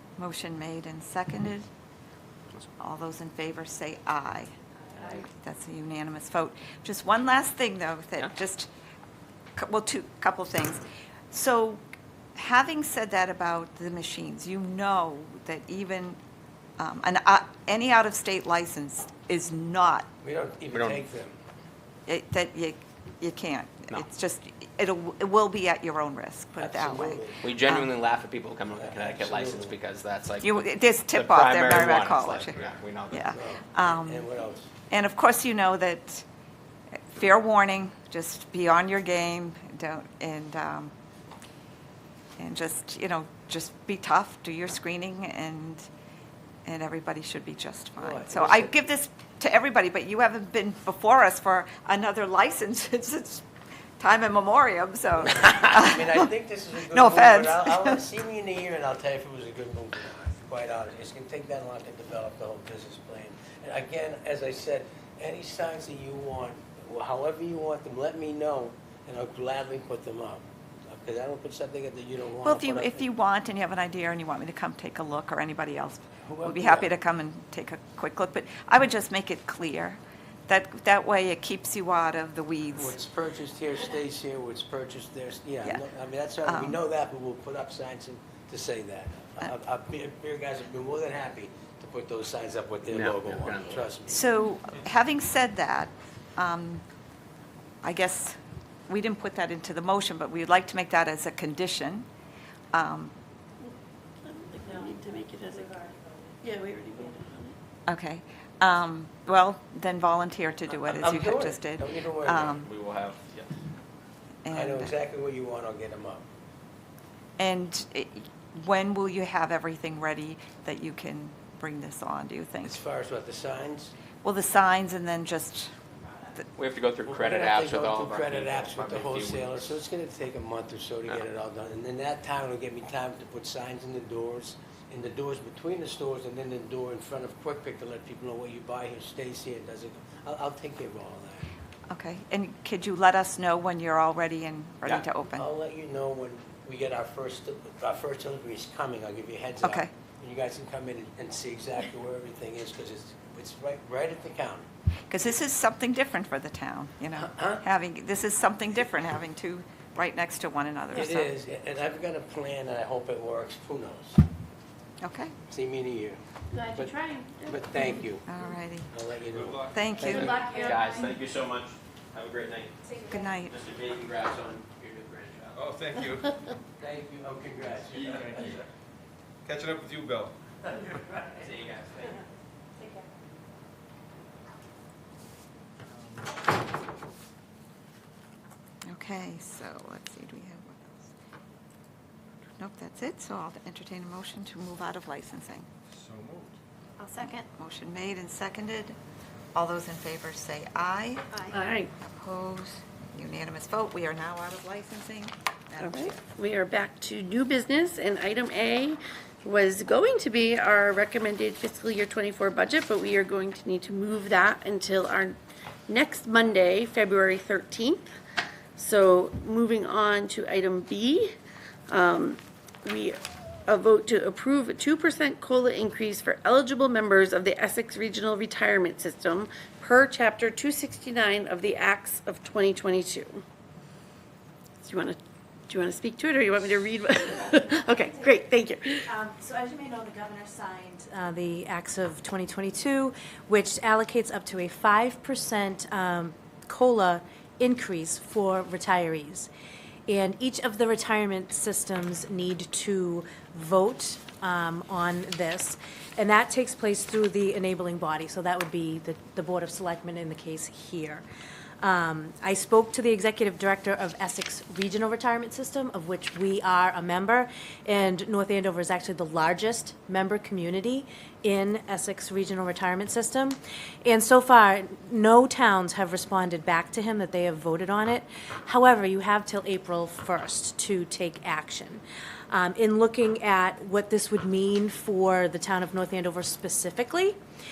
Motion made and seconded. All those in favor say aye. Aye. That's a unanimous vote. Just one last thing, though, Yeah. that just, cou- well, two, couple things. So having said that about the machines, you know that even um, an, o- any out-of-state license is not, We don't We even don't- take them. it- that you, you can't. No. It's just, it'll, it will be at your own risk, put it that way. Absolutely. We genuinely laugh at people who come with a Connecticut license Absolutely. because that's like. Um, You, the- there's the tip-off there, primary Merrimack one. It's College. like, yeah, We know Yeah. that. No. Um, And what else? And of course, you know that, fair warning, just be on your game, don't, and, um, and just, you know, just be tough, do your screening, and, and everybody should be just Well, fine. I So think I that- give this to everybody, but you haven't been before us for another license since time immemorial, so. I mean, I think this is a good move. No offense. but I'll, I'll see me in a year and I'll tell you if it was a good move or not, quite honest. It's gonna take that long to develop the whole business plan. And again, as I said, any signs that you want, however you want them, let me know and I'll gladly put them up. Because I don't put something that you don't want. Well, if you, put up if you want and you have an idea and you want me to come take a look, or anybody else, we'll be Whoever, yeah. happy to come and take a quick look, but I would just make it clear. That, that way it keeps you out of the weeds. What's purchased here stays here, what's purchased there, yeah, Yeah. no, I mean, that's, how- we Um, Uh, know that, but we'll put up signs and- to say that. Uh, I- I- I- Beer beer guys have been more than happy to put those signs up with their No, logo no, on, no. it, trust me. So, having said that, um, I guess, we didn't put that into the motion, but we'd like to make that as a condition. Um, I don't think we need to make it as a, yeah, we already voted on it. Okay, Um, well, then volunteer to do it, as I'm- I'm you had doing just it. did. Don't even worry about it. Um, We will have, yeah. I know and- exactly what you want, I'll get them up. And it- when will you have everything ready that you can bring this on, do you think? As far as what, the signs? Well, the signs and then just, the- We have to go through We're credit gonna have to apps with go all through of our. Credit people, apps with probably the a few weeks. wholesalers, so it's gonna take a month or so to get Yeah. it all done. And then that time will give me time to put signs in the doors, in the doors between the stores, and then the door in front of Quick Pick to let people know what you buy here stays here, doesn't, I'll, I'll take care of all that. okay. And could you let us know when you're all ready and ready Yeah. to open? I'll let you know when we get our first, our first delivery is coming, I'll give you a heads up. Okay. And you guys can come in and- and see exactly where everything is, because it's, it's right, right at the counter. Because this is something different for the town, you know? Huh? Having, this is something different, having two right next to one another. It so- is, and I've got a plan, and I hope it works, who knows? Okay, See me in a year, Glad you're trying. but thank you, all righty. I'll let you know. Thank Good you. luck, Guys, thank you so much. Have a great night. Good night. Mr. B, congrats on your new grandchild. Oh, thank you. Thank you, oh, congrats. Catching up with you, Bill. See you guys. Thank you. Okay, so let's see, do we have what else? Nope, that's it, so I'll entertain a motion to move out of licensing. So moved. I'll second. Motion made and seconded. All those in favor say aye. All right, Opposed? Unanimous vote. We are now out of licensing. all Madam right. Chair. We are back to new business, and item A was going to be our recommended fiscal year 24 budget, but we are going to need to move that until our next Monday, February 13th. So moving on to item B, um, we a vote to approve a 2% COLA increase for eligible members of the Essex Regional Retirement System per Chapter 269 of the Acts of 2022. Do you want to, do you want to speak to it, or you want me to read? what- Okay, great, thank you. Um, So as you may know, the governor signed uh, the Acts of 2022, which allocates up to a 5% um, COLA increase for retirees. And each of the retirement systems need to vote um, on this. And that takes place through the enabling body, so that would be the- the Board of Selectmen in the case here. Um, I spoke to the executive director of Essex Regional Retirement System, of which we are a member, and North Andover is actually the largest member community in Essex Regional Retirement System. And so far, no towns have responded back to him that they have voted on it. However, you have till April 1st to take action. Um, In looking at what this would mean for the town of North Andover specifically,